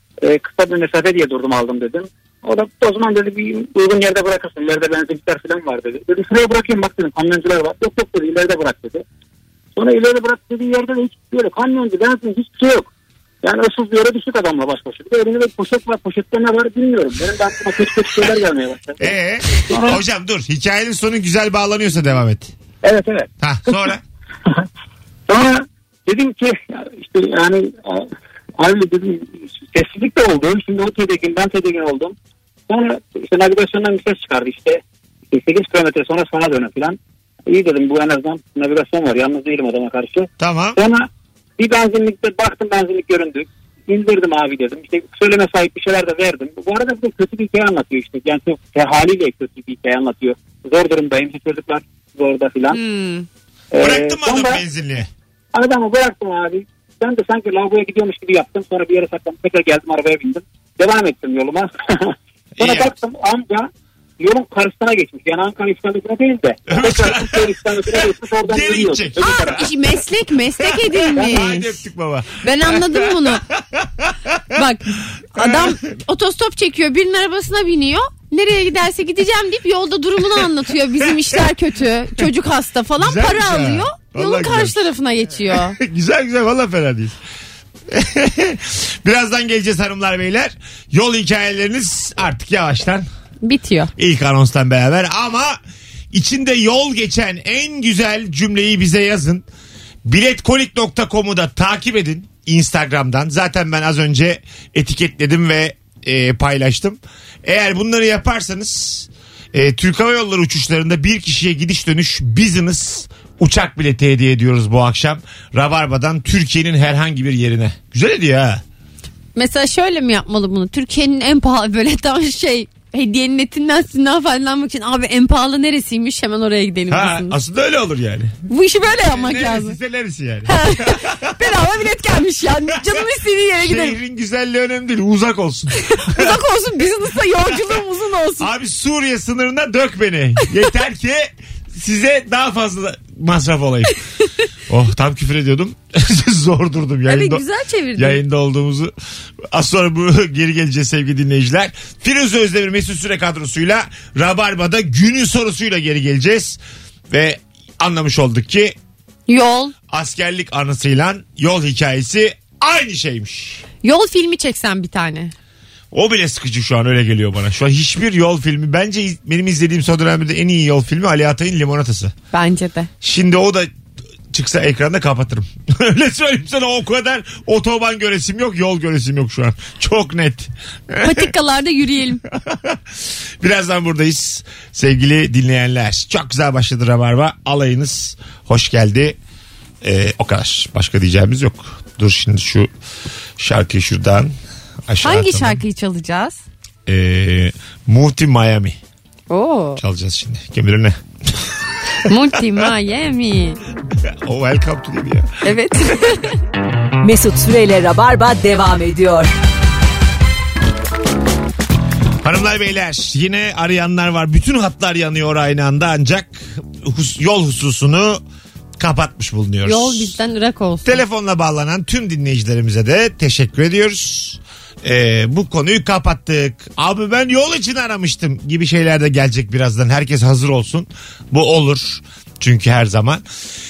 E, kısa bir mesafe diye durdum aldım dedim. O da o zaman dedi bir uygun yerde bırakırsın. İleride benzinlikler falan var dedi. Dedim şuraya bırakayım bak dedim kamyoncular var. Yok yok dedi ileride bırak dedi. Sonra ileri bırak dediği yerde de hiç böyle kamyoncu benzin hiçbir şey yok. Yani ıssız bir yere düştük adamla baş başa. Bir de elinde bir poşet var. Poşette ne var bilmiyorum. Benim de aklıma kötü kötü şeyler gelmeye başladı. Ee, hocam dur. Hikayenin sonu güzel bağlanıyorsa devam et. Evet evet. Ha sonra. Sonra dedim ki ya işte yani a- abi dedim sessizlik de oldu. Şimdi o tedirgin ben tedirgin oldum. Sonra işte navigasyondan bir ses çıkardı işte. İşte 8 kilometre sonra sağa dönün falan. İyi dedim bu en azından navigasyon var. Yalnız değilim adama karşı. Tamam. Sonra bir benzinlikte baktım benzinlik göründü. İndirdim abi dedim. İşte söyleme sahip bir şeyler de verdim. Bu arada bir de kötü bir hikaye anlatıyor işte. Yani çok haliyle kötü bir hikaye anlatıyor. Zor durumdayım. işte Çocuklar zorda filan. Hmm. Ee, Bıraktın mı adamı sonra- benzinliğe? Adamı bıraktım abi. Ben de sanki lavaboya gidiyormuş gibi yaptım. Sonra bir yere saklandım. Tekrar geldim arabaya bindim. Devam ettim yoluma. Sonra İyi baktım amca yolun karşısına geçmiş. Yani Ankara İstanbul'una değil de. Tekrar Türkiye İstanbul'una geçmiş. Oradan Geri yürüyor. gidecek. Öbür Aa, tarafa. iş- meslek meslek Hadi edilmiş. öptük baba. Ben anladım bunu. Bak adam otostop çekiyor birinin arabasına biniyor. Nereye giderse gideceğim deyip yolda durumunu anlatıyor. Bizim işler kötü. Çocuk hasta falan Güzelmiş para ha. alıyor. Vallahi Yolun karşı tarafına geçiyor. güzel güzel valla fena değil. Birazdan geleceğiz hanımlar beyler. Yol hikayeleriniz artık yavaştan Bitiyor. ilk anonstan beraber ama içinde yol geçen en güzel cümleyi bize yazın. Biletkolik.com'u da takip edin Instagram'dan. Zaten ben az önce etiketledim ve e, paylaştım. Eğer bunları yaparsanız e, Türk Hava Yolları uçuşlarında bir kişiye gidiş dönüş business uçak bileti hediye ediyoruz bu akşam. Rabarba'dan Türkiye'nin herhangi bir yerine. Güzel hediye ha. Mesela şöyle mi yapmalı bunu? Türkiye'nin en pahalı böyle tam şey hediyenin etinden sütünden faydalanmak için abi en pahalı neresiymiş hemen oraya gidelim. ha bizim. aslında öyle olur yani. Bu işi böyle yapmak lazım. Neresi, neresi yani. Bedava bilet gelmiş yani. Canım istediği Şey yere gidelim. Şehrin güzelliği önemli değil uzak olsun. Uzak olsun business'ta yolculuğum uzun olsun. Abi Suriye sınırına dök beni. Yeter ki size daha fazla masraf olayım. oh tam küfür ediyordum. Zor durdum Evet yayında. güzel çevirdin. Yayında olduğumuzu az sonra bu geri geleceğiz sevgili dinleyiciler. Firuze Özdemir Mesut Süre kadrosuyla Rabarba'da günün sorusuyla geri geleceğiz. Ve anlamış olduk ki Yol. askerlik anısıyla yol hikayesi aynı şeymiş. Yol filmi çeksen bir tane. O bile sıkıcı şu an öyle geliyor bana. Şu an hiçbir yol filmi bence iz- benim izlediğim son dönemde en iyi yol filmi Ali Atay'ın Limonatası. Bence de. Şimdi o da çıksa ekranda kapatırım. öyle söyleyeyim sana o kadar otoban göresim yok yol göresim yok şu an. Çok net. Patikalarda yürüyelim. Birazdan buradayız sevgili dinleyenler. Çok güzel başladı Rabarba. Alayınız hoş geldi. Ee, o kadar. Başka diyeceğimiz yok. Dur şimdi şu şarkıyı şuradan aşağı Hangi atalım. şarkıyı çalacağız? Ee, Multi Miami. Oo. Çalacağız şimdi. Kim bilir ne? Multi Miami. O welcome to değil ya. Evet. Mesut Süreyle Rabarba devam ediyor. Hanımlar beyler yine arayanlar var. Bütün hatlar yanıyor aynı anda ancak hus- yol hususunu kapatmış bulunuyoruz. Yol bizden ırak olsun. Telefonla bağlanan tüm dinleyicilerimize de teşekkür ediyoruz. Ee, bu konuyu kapattık. Abi ben yol için aramıştım gibi şeyler de gelecek birazdan. Herkes hazır olsun. Bu olur. Çünkü her zaman.